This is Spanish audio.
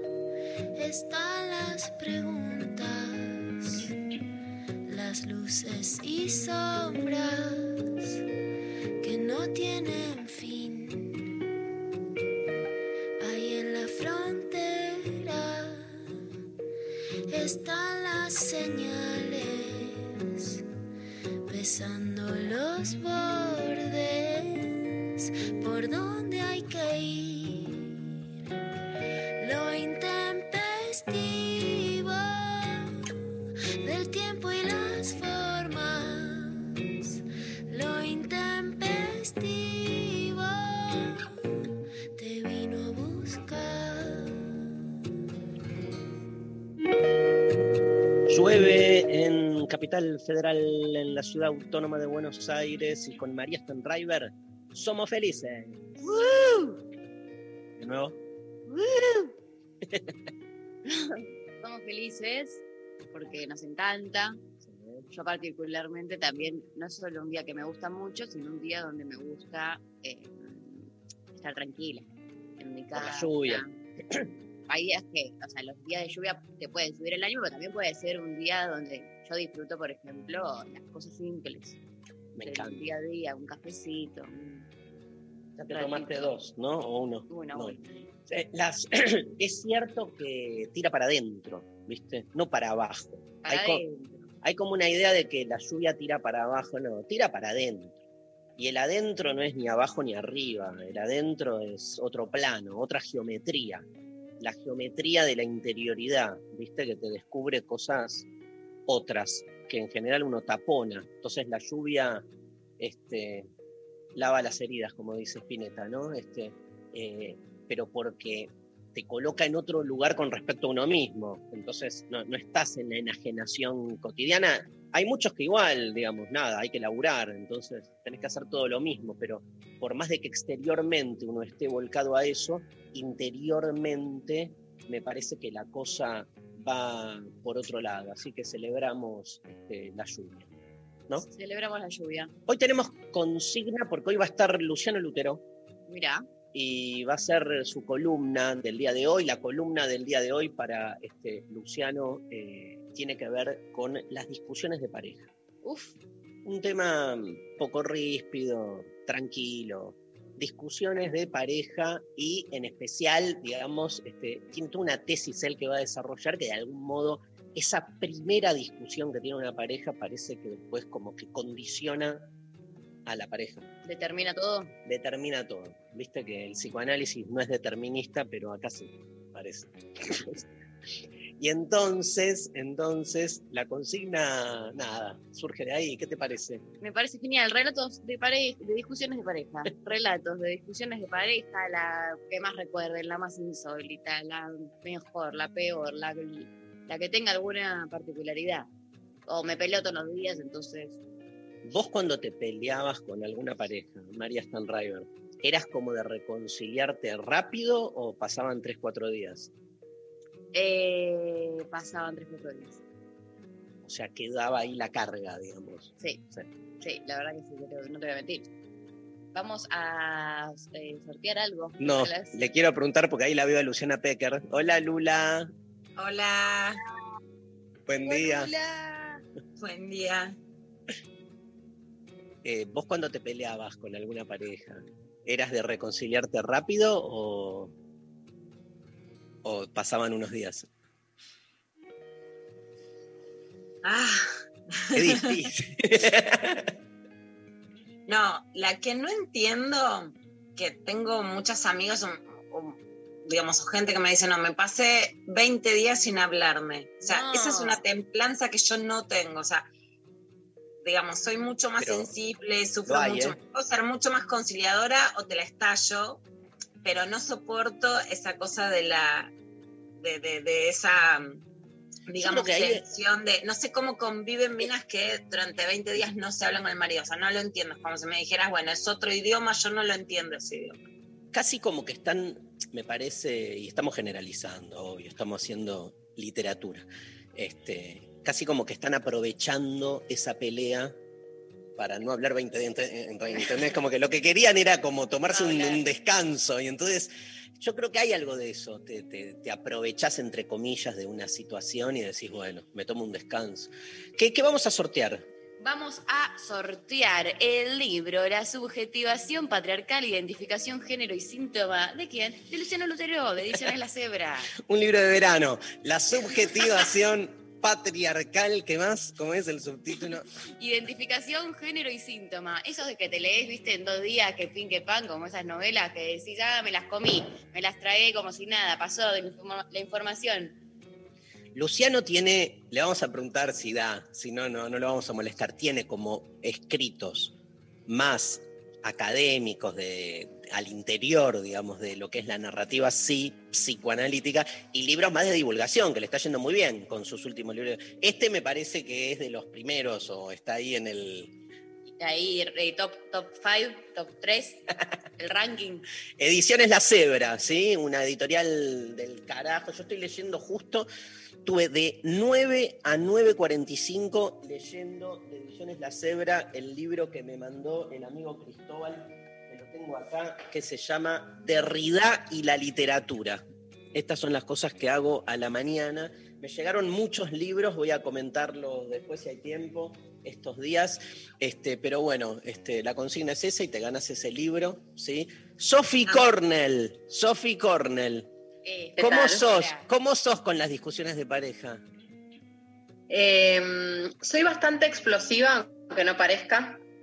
están las preguntas, las luces y sombras que no tienen fin. Ahí en la frontera están las señales, besando los bordes Capital Federal, en la ciudad autónoma de Buenos Aires, y con María Stenriver somos felices. De nuevo. Somos felices porque nos encanta. Yo particularmente también, no es solo un día que me gusta mucho, sino un día donde me gusta eh, estar tranquila en mi Por la casa. lluvia. Hay días que, o sea, los días de lluvia te pueden subir el ánimo, pero también puede ser un día donde yo disfruto, por ejemplo, las cosas simples Me encanta. día a día, un cafecito, un Ya te tomaste dos, ¿no? O uno. Uno, No. uno. Eh, Las, es cierto que tira para adentro, ¿viste? No para abajo. Para Hay co-. Hay como una idea de que la lluvia tira para abajo, no, tira para adentro. Y el adentro no es ni abajo ni arriba, el adentro es otro plano, otra geometría. La geometría de la interioridad, ¿viste? Que te descubre cosas otras, que en general uno tapona. Entonces la lluvia este, lava las heridas, como dice Spinetta, ¿no? Este, eh, pero porque te coloca en otro lugar con respecto a uno mismo. Entonces no, no estás en la enajenación cotidiana. Hay muchos que igual, digamos, nada, hay que laburar, entonces tenés que hacer todo lo mismo, pero por más de que exteriormente uno esté volcado a eso, interiormente me parece que la cosa va por otro lado, así que celebramos este, la lluvia. ¿no? Celebramos la lluvia. Hoy tenemos consigna porque hoy va a estar Luciano Lutero, Mirá, y va a ser su columna del día de hoy. La columna del día de hoy para este, Luciano eh, tiene que ver con las discusiones de pareja. uff, Un tema poco ríspido, tranquilo. Discusiones de pareja y en especial, digamos, este, tiene una tesis él que va a desarrollar que de algún modo esa primera discusión que tiene una pareja parece que después como que condiciona a la pareja determina todo. determina todo. Viste que el psicoanálisis no es determinista, pero acá sí, parece. y entonces, entonces, la consigna, nada, surge de ahí. ¿Qué te parece? Me parece genial. Relatos de pareja, de discusiones de pareja. Relatos de discusiones de pareja, la que más recuerden, la más insólita, la mejor, la peor, la, la que tenga alguna particularidad. O me peleo todos los días, entonces. Vos cuando te peleabas con alguna pareja, María Stanriver, ¿eras como de reconciliarte rápido o pasaban 3, 4 días? Eh, pasaban tres, cuatro días. O sea, quedaba ahí la carga, digamos. Sí, Sí. sí, la verdad que sí, no te, no te voy a mentir. Vamos a eh, sortear algo. No, las- le quiero preguntar porque ahí la veo a Luciana Pecker. Hola Lula, Hola, buen día. Hola. buen día. Eh, vos cuando te peleabas con alguna pareja, ¿eras de reconciliarte rápido o, o pasaban unos días? Ah, Qué difícil. no, la que no entiendo, que tengo muchas amigas, o, o, digamos, o gente que me dice, no, me pasé 20 días sin hablarme. O sea, No. esa es una templanza que yo no tengo. O sea, digamos, soy mucho más Pero sensible, sufro hay, mucho, ¿eh? puedo ser mucho más conciliadora o te la estallo, pero no soporto esa cosa de la, de, de, de esa, digamos, que ahí- tensión de, no sé cómo conviven minas que durante 20 días no se hablan con el marido, o sea, no lo entiendo, es como si me dijeras, bueno, es otro idioma, yo no lo entiendo ese idioma. Casi como que están, me parece, y estamos generalizando, obvio, estamos haciendo literatura. Este, casi como que están aprovechando esa pelea para no hablar 20 de ¿entendés? Como que lo que querían era como tomarse un, claro. un descanso. Y entonces yo creo que hay algo de eso. Te, te, te aprovechás, entre comillas, de una situación y decís, bueno, me tomo un descanso. ¿Qué, qué vamos a sortear? Vamos a sortear el libro La subjetivación patriarcal, identificación, género y síntoma. ¿De quién? De Luciano Lutero, de Ediciones La Cebra. Un libro de verano. La subjetivación patriarcal. ¿Qué más? ¿Cómo es el subtítulo? Identificación, género y síntoma. Esos de que te lees, viste, en dos días, que pin, que pan, como esas novelas que decís, ah, me las comí, me las tragué como si nada, pasó de informa- la información. Luciano tiene, le vamos a preguntar si da, si no, no, no lo vamos a molestar, tiene como escritos más académicos de, al interior, digamos, de lo que es la narrativa sí, psicoanalítica, y libros más de divulgación, que le está yendo muy bien con sus últimos libros. Este me parece que es de los primeros, o está ahí en el... Ahí, eh, top 5, top 3, el ranking. Ediciones La Cebra, ¿sí? Una editorial del carajo. Yo estoy leyendo justo, tuve de 9 a 9.45 leyendo de Ediciones La Cebra el libro que me mandó el amigo Cristóbal, tengo acá, que se llama Derrida y la literatura. Estas son las cosas que hago a la mañana. Me llegaron muchos libros, voy a comentarlos después si hay tiempo, estos días. Este, pero bueno, este, la consigna es esa y te ganas ese libro, ¿sí? Sophie Ah. Cornell, Sophie Cornell. Eh, ¿Qué ¿Cómo tal? sos? ¿Cómo sos con las discusiones de pareja? Eh, soy bastante explosiva, aunque no parezca.